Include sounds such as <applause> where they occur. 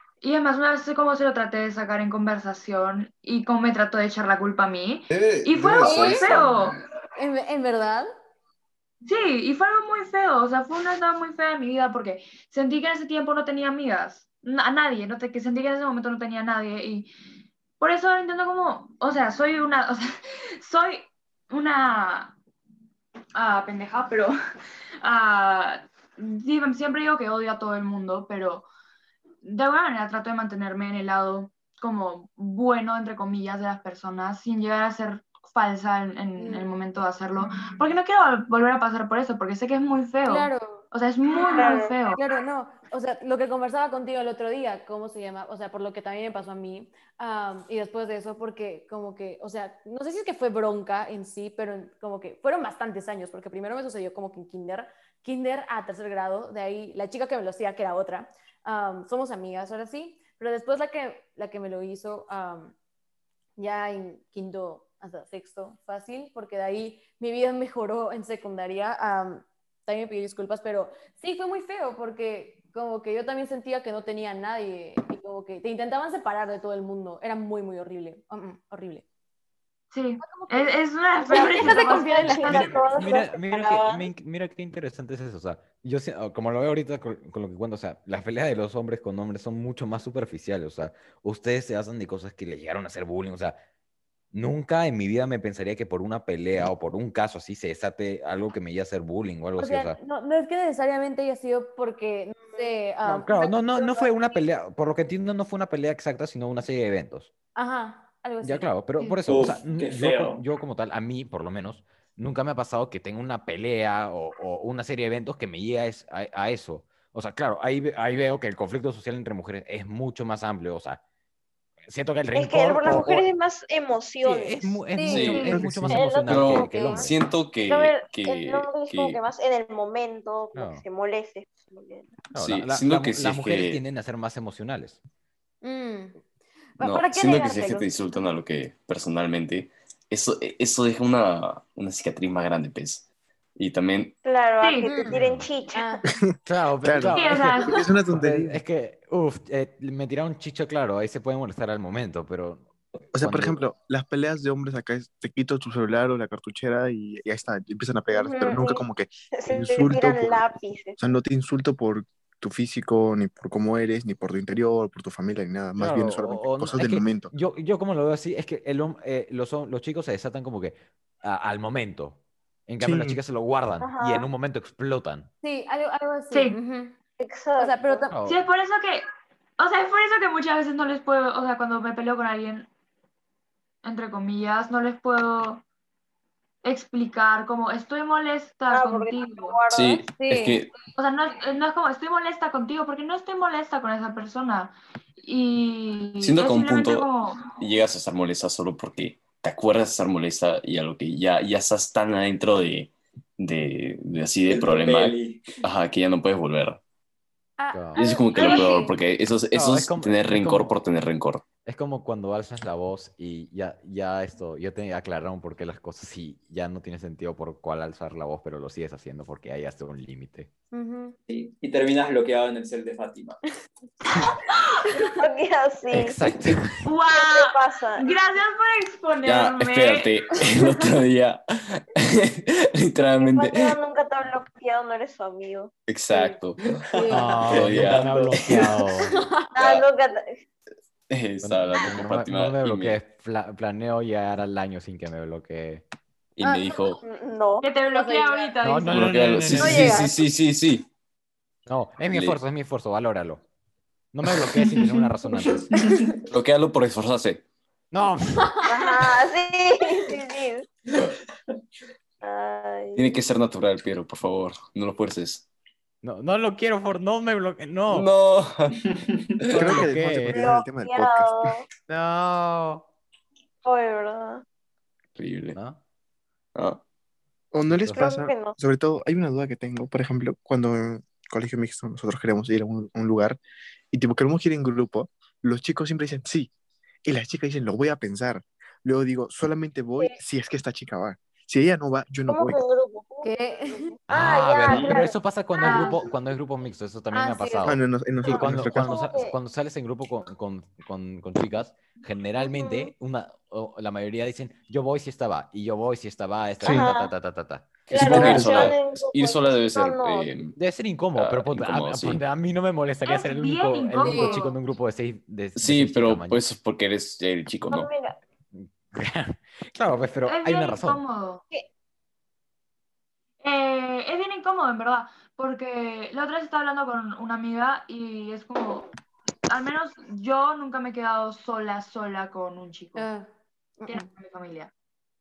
Y además, una vez como se lo traté de sacar en conversación y cómo me trató de echar la culpa a mí. Y fue algo muy feo. ¿En, en verdad? Sí, y fue algo muy feo. O sea, fue una etapa muy fea de mi vida porque sentí que en ese tiempo no tenía amigas. n- A nadie. No te, que sentí que en ese momento no tenía a nadie. Y por eso ahora intento como. O sea, soy una. <laughs> O sea, soy una. Ah, pendeja, pero. <laughs> ah, sí, siempre digo que odio a todo el mundo, pero de alguna manera trato de mantenerme en el lado como bueno, entre comillas, de las personas, sin llegar a ser falsa en, en el Mm. momento de hacerlo. Porque no quiero vol- volver a pasar por eso, porque sé que es muy feo. Claro. O sea, es muy, muy Claro. feo. Claro, no. O sea, lo que conversaba contigo el otro día, ¿cómo se llama? O sea, por lo que también me pasó a mí. am, y después de eso, porque como que, o sea, no sé si es que fue bronca en sí, pero en- como que fueron bastantes años, porque primero me sucedió como que en kinder, kinder a tercer grado, de ahí la chica que me lo hacía, que era otra, am, somos amigas, ahora sí, pero después la que, la que me lo hizo am, ya en quinto hasta sexto, fácil, porque de ahí mi vida <laughs> mejoró en secundaria. am, también me pidió disculpas, pero Sí, fue muy feo porque como que yo también sentía que no tenía a nadie y como que te intentaban separar de todo el mundo. Era muy, muy horrible. Mm, mm, horrible. Sí, es, es una sea, dejas de cosas- confiar en la Mira, gente. Mira, todos mira, los que mira ganaban. qué, men- mira qué interesante es eso. O sea, yo si- o como lo veo ahorita con, con lo que cuento, o sea, las peleas de los hombres con hombres son mucho más superficiales. O sea, ustedes se hacen de cosas que les llegaron a hacer bullying. O sea, nunca en mi vida me pensaría que por una pelea o por un caso así se desate algo que me llegue a hacer bullying o algo O así. o sea, sea, no, no es que necesariamente haya sido porque, no sé, ah, no, claro, no, no, no fue una pelea, por lo que entiendo, no fue una pelea exacta, sino una serie de eventos. Ajá, algo así. Ya, claro, pero Sí. por eso, o Uf, sea, n- qué yo, feo. co- yo como tal, a mí por lo menos, nunca me ha pasado que tenga una pelea o, o una serie de eventos que me lleve a, es- a- a eso. O sea, claro, ahí, ve- ahí veo que el conflicto social entre mujeres es mucho más amplio, o sea, siento que el Es rencor... que por las o- o- mujeres es más sí, emociones. es, mu- es Sí, mucho, sí. es Creo que mucho sí. más El otro emocional es que- Pero como que el que- hombre. siento que, No, el, que, el hombre es como que- que más en el momento, como Claro. que se moleste. Claro, sí, la- la- siento la- que si las es mujeres que- tienden a ser más emocionales. Mm. no, ¿Para qué siento que si es que negárselo? te insultan a lo que personalmente, eso, e, eso deja una, una cicatriz más grande, pues. Y también, Claro, a Sí. que te tiren chicha. Ah, Claro, pero pero- Sí, o claro, es Claro. sea, que- <laughs> Es una Eh, tontería. Es que, uff, me tiraron chicho, claro, ahí se puede molestar al momento, pero O sea, cuando- por ejemplo, las peleas de hombres acá es, te quito tu celular o la cartuchera y ya está, y empiezan a pegar, pero Ujú, nunca sí. como que, <laughs> Se te Insulto tiran por- lápices. o sea, no te insulto por tu físico, ni por cómo eres, ni por tu interior, por tu familia, ni nada, más Claro, bien es solamente o- o no- cosas es del que momento. Yo, yo como lo veo así, es que el, hom- eh, los, hom- los chicos se desatan como que a- al momento. En cambio, Sí. las chicas se lo guardan y Ajá. en un momento explotan. sí, algo, algo así. Sí. ujú. Exacto. O sea, pero Oh, tam- Claro, Sí, es por eso que, o sea, es por eso que muchas veces no les puedo, o sea, cuando me peleo con alguien, entre comillas, no les puedo explicar como estoy molesta Ah, porque te lo contigo. guardas. sí, Sí. es que O sea, no es, no es como estoy molesta contigo, porque no estoy molesta con esa persona. Y Siento es que un simplemente punto- como, llegas a estar molesta solo porque te acuerdas de estar molesta y a lo que ya, ya estás tan adentro de, de, de así de El problema peli. ajá, que ya no puedes volver. Ah, Claro. Eso es como que lo algo peor, así. porque eso es, eso No, es es como- tener es rencor como- por tener rencor. Es como cuando alzas la voz y ya, ya esto, ya te aclararon por qué las cosas y ya no tiene sentido por cuál alzar la voz, pero lo sigues haciendo porque hay hasta un límite. Ujú. Sí, y terminas bloqueado en el cel de Fátima. Porque así. <laughs> Exacto. ¿Qué ¡guau! pasa? Gracias por exponerme. Ya, espérate, <laughs> el otro día, <laughs> literalmente, Mateo nunca te ha bloqueado, no eres su amigo. exacto, Sí. No, ya. me ha bloqueado. Ah, Ya. nunca te- <laughs> estaba hablando con No, me- Fátima no me y, me, bloquees. Pla- planeo llegar al año sin que me bloquee. y Ah, me dijo, No. Que te bloquea No, ahorita. no, dice. no, bloquealo, sí, no, no sí, llega. sí, sí, sí, sí, No, es mi Le- esfuerzo, es mi esfuerzo, valóralo. No me bloquees sin tener una razón antes. bloquealo por esforzarse. No, Ajá, <laughs> sí, sí, sí. Ay. Tiene que ser natural, Piero, por favor, no lo fuerces. no, no lo quiero, for, no me bloquees, no. No. No. <laughs> ¿por Creo que dejamos de qué? pelear el tema del podcast. Bloqueado. Ay, verdad. Horrible. ¿No? Ah, ¿O no les Creo pasa? que no. Sobre todo, hay una duda que tengo. Por ejemplo, cuando en colegio mixto nosotros queremos ir a un, un lugar y tipo queremos ir en grupo, los chicos siempre dicen sí y las chicas dicen lo voy a pensar. Luego digo, solamente voy si es que esta chica va. Si ella no va, yo no ¿Cómo voy. que un grupo? ¿Cómo que ¿Qué? un grupo? Ah, Ah, ya, ¿verdad? Pero claro. eso pasa cuando hay Ah. grupo, cuando hay grupos mixtos, eso también Ah, me ha sí, es pasado. Ah, no, no, en Sí, nosotros- en cuando, nuestro cuando, caso. sa- Ok. cuando sales en grupo con, con, con, con chicas, generalmente una, o la mayoría dicen, yo voy si esta va, y yo voy si esta va, esta Sí. ta, ta, Ajá. ta, ta, ta, ta. Claro, supongo que ir se van sola, en grupo. ir sola debe ser. No, no. eh, Debe ser incómodo, Ah, pero ponte- a- incómodo, a, sí. ponte, a mí no me molestaría Es ser el bien único, el único incómodo. chico de un grupo de seis. De, de sí, seis pero chicas, man. pues porque eres el chico, Ah, ¿no? mira, claro, pues, pero Es hay bien una razón. incómodo. ¿Qué? Eh, es bien incómodo, en verdad, porque la otra vez estaba hablando con una amiga y es como, al menos yo nunca me he quedado sola, sola con un chico, Ah, que mm, no es mi familia,